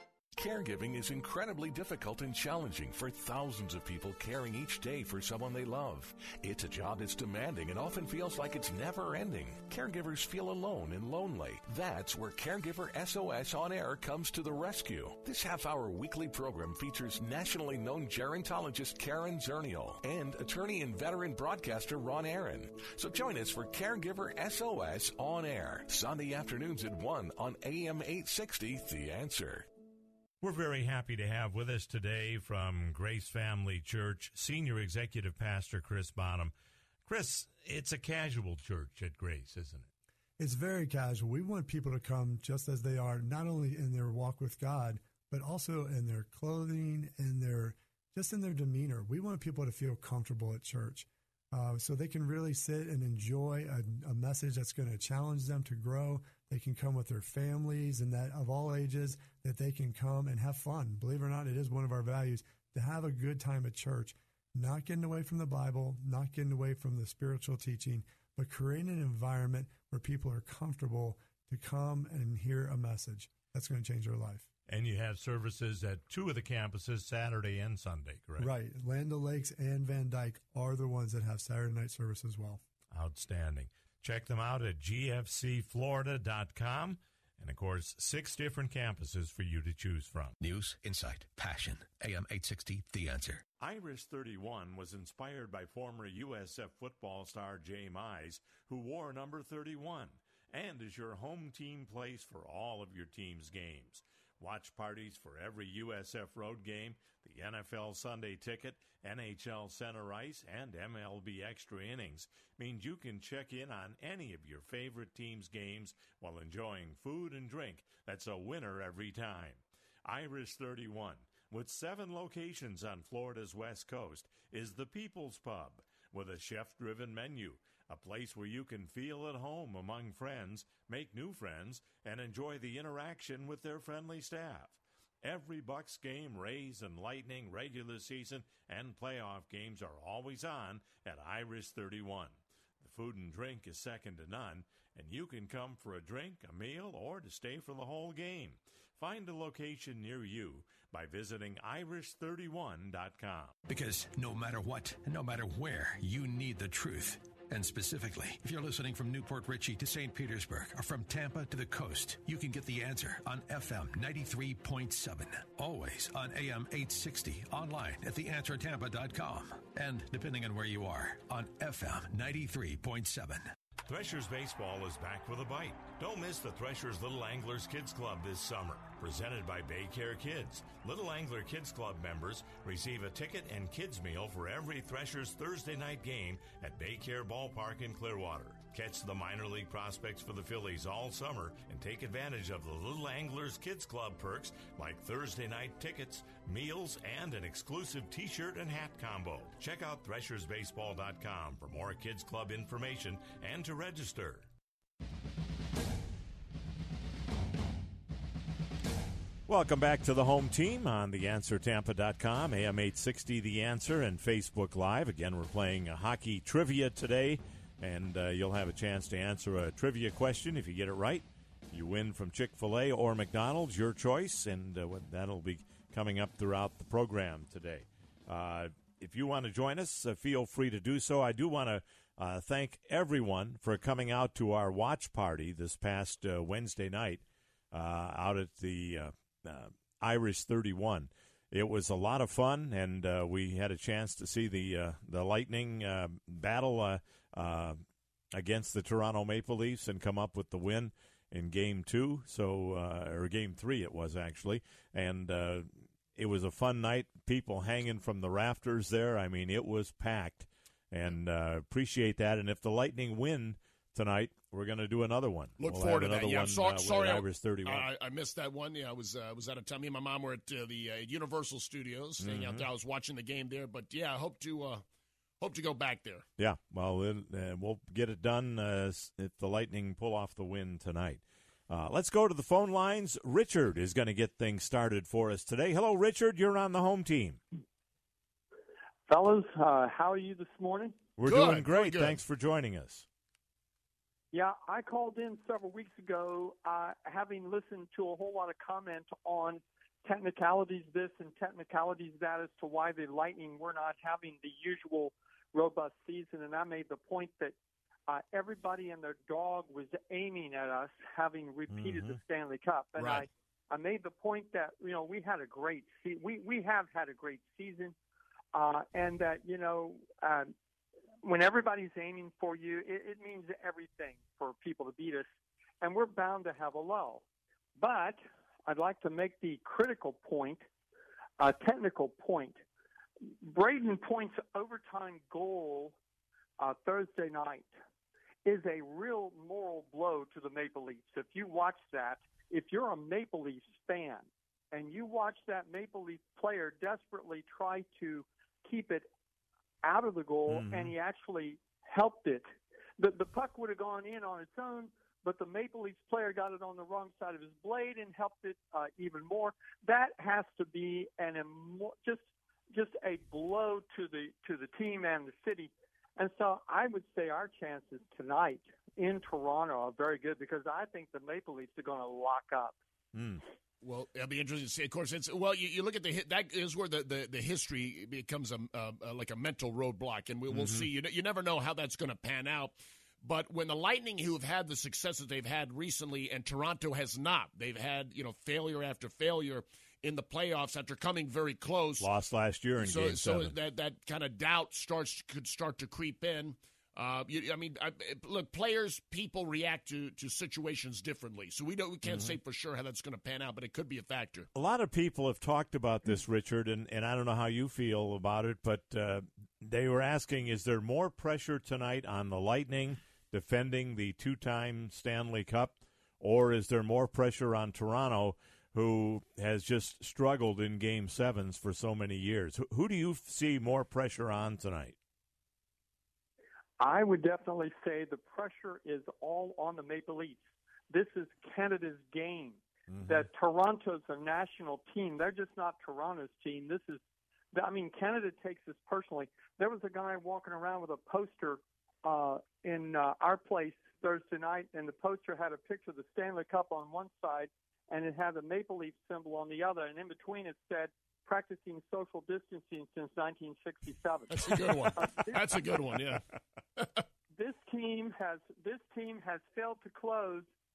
Caregiving is incredibly difficult and challenging for thousands of people caring each day for someone they love. It's a job that's demanding and often feels like it's never ending. Caregivers feel alone and lonely. That's where Caregiver SOS on air comes to the rescue. This half hour weekly program features nationally known gerontologist Karen Zernial and attorney and veteran broadcaster Ron Aaron. So join us for Caregiver SOS on air, Sunday afternoons at 1 on AM 860 The Answer. We're very happy to have with us today from Grace Family Church, Senior Executive Pastor Chris Bonham. Chris, it's a casual church at Grace, isn't it? It's very casual. We want people to come just as they are, not only in their walk with God, but also in their clothing and their just in their demeanor. We want people to feel comfortable at church. Uh, so they can really sit and enjoy a, a message that's going to challenge them to grow. They can come with their families and that of all ages that they can come and have fun. Believe it or not, it is one of our values to have a good time at church, not getting away from the Bible, not getting away from the spiritual teaching, but creating an environment where people are comfortable to come and hear a message. That's going to change their life. And you have services at two of the campuses, Saturday and Sunday, correct? Right. Land Lakes and Van Dyke are the ones that have Saturday night service as well. Outstanding. Check them out at gfcflorida.com. And of course, six different campuses for you to choose from. News, insight, passion. AM 860, The Answer. Irish 31 was inspired by former USF football star Jay Mize, who wore number 31, and is your home team place for all of your team's games. Watch parties for every USF road game, the NFL Sunday ticket, NHL center ice, and MLB extra innings means you can check in on any of your favorite team's games while enjoying food and drink that's a winner every time. Irish 31, with seven locations on Florida's west coast, is the People's Pub with a chef driven menu a place where you can feel at home among friends, make new friends, and enjoy the interaction with their friendly staff. Every Bucks game, Rays and Lightning, regular season, and playoff games are always on at Irish 31. The food and drink is second to none, and you can come for a drink, a meal, or to stay for the whole game. Find a location near you by visiting irish31.com. Because no matter what, no matter where, you need the truth. And specifically, if you're listening from New Port Richey to St. Petersburg or from Tampa to the coast, you can get the answer on FM 93.7. Always on AM 860, online at theanswertampa.com. And depending on where you are, on FM 93.7. Threshers Baseball is back with a bite. Don't miss the Threshers Little Anglers Kids Club this summer. Presented by Baycare Kids. Little Angler Kids Club members receive a ticket and kids meal for every Threshers Thursday night game at Baycare Ballpark in Clearwater. Catch the minor league prospects for the Phillies all summer and take advantage of the Little Anglers Kids Club perks like Thursday night tickets, meals, and an exclusive t-shirt and hat combo. Check out threshersbaseball.com for more Kids Club information and to register. Welcome back to the home team on the theanswertampa.com, AM 860 The Answer, and Facebook Live. Again, we're playing a hockey trivia today, and uh, you'll have a chance to answer a trivia question if you get it right. You win from Chick fil A or McDonald's, your choice, and uh, that'll be coming up throughout the program today. Uh, if you want to join us, uh, feel free to do so. I do want to uh, thank everyone for coming out to our watch party this past uh, Wednesday night out at the Irish 31. It was a lot of fun, and uh, we had a chance to see the uh, the Lightning uh, battle uh, uh, against the Toronto Maple Leafs and come up with the win in Game Two. So, or Game Three, it was actually, and it was a fun night. People hanging from the rafters there. I mean, it was packed, and appreciate that. And if the Lightning win tonight, we're going to do another one. Look we'll forward to that. Yeah, one, so, uh, sorry, I, was 31. I, I, missed that one. Yeah, I was uh, was out of town. Me and my mom were at uh, the uh, Universal Studios, staying mm-hmm. out there. I was watching the game there, but yeah, I hope to uh, hope to go back there. Yeah, well, uh, we'll get it done if the Lightning pull off the win tonight. let's go to the phone lines. Richard is going to get things started for us today. Hello, Richard. You're on the home team. Fellas, how are you this morning? We're good, doing great. Thanks for joining us. Yeah, I called in several weeks ago, uh, having listened to a whole lot of comment on technicalities this and technicalities that as to why the Lightning were not having the usual robust season. And I made the point that uh, everybody and their dog was aiming at us, having repeated mm-hmm. the Stanley Cup. And right. I, I made the point that you know we had a great se- we we have had a great season, uh, and that you know um, when everybody's aiming for you, it, it means everything for people to beat us, and we're bound to have a lull. But I'd like to make the critical point, a technical point. Brayden Point's overtime goal uh, Thursday night is a real moral blow to the Maple Leafs. If you watch that, if you're a Maple Leafs fan and you watch that Maple Leaf player desperately try to keep it out of the goal, Mhm. and he actually helped it. The the puck would have gone in on its own, but the Maple Leafs player got it on the wrong side of his blade and helped it uh, even more. That has to be an emo- just just a blow to the to the team and the city. And so I would say our chances tonight in Toronto are very good because I think the Maple Leafs are going to lock up. Mm. Well, it'll be interesting to see. Of course, it's well. You, you look at the hi- that is where the, the, the history becomes a, a, a like a mental roadblock, and we, we'll see. You, you never know how that's going to pan out. But when the Lightning, who have had the successes they've had recently, and Toronto has not, they've had you know failure after failure in the playoffs after coming very close. Lost last year in so Game so Seven. that that kind of doubt starts could start to creep in. Uh, you, I mean, I, look, players, people react to, to situations differently, so we don't we can't Mm-hmm. say for sure how that's going to pan out, but it could be a factor. a lot of people have talked about this, Richard, and, and I don't know how you feel about it, but uh, they were asking is there more pressure tonight on the Lightning defending the two time Stanley Cup, or is there more pressure on Toronto, who has just struggled in game sevens for so many years? Who, who do you see more pressure on tonight? I would definitely say the pressure is all on the Maple Leafs. This is Canada's game. That Toronto's a national team. They're just not Toronto's team. This is, I mean, Canada takes this personally. There was a guy walking around with a poster uh, in uh, our place Thursday night, and the poster had a picture of the Stanley Cup on one side, and it had a Maple Leaf symbol on the other, and in between it said, practicing social distancing since 1967. That's a good one. That's a good one. Yeah. this team has this team has failed to close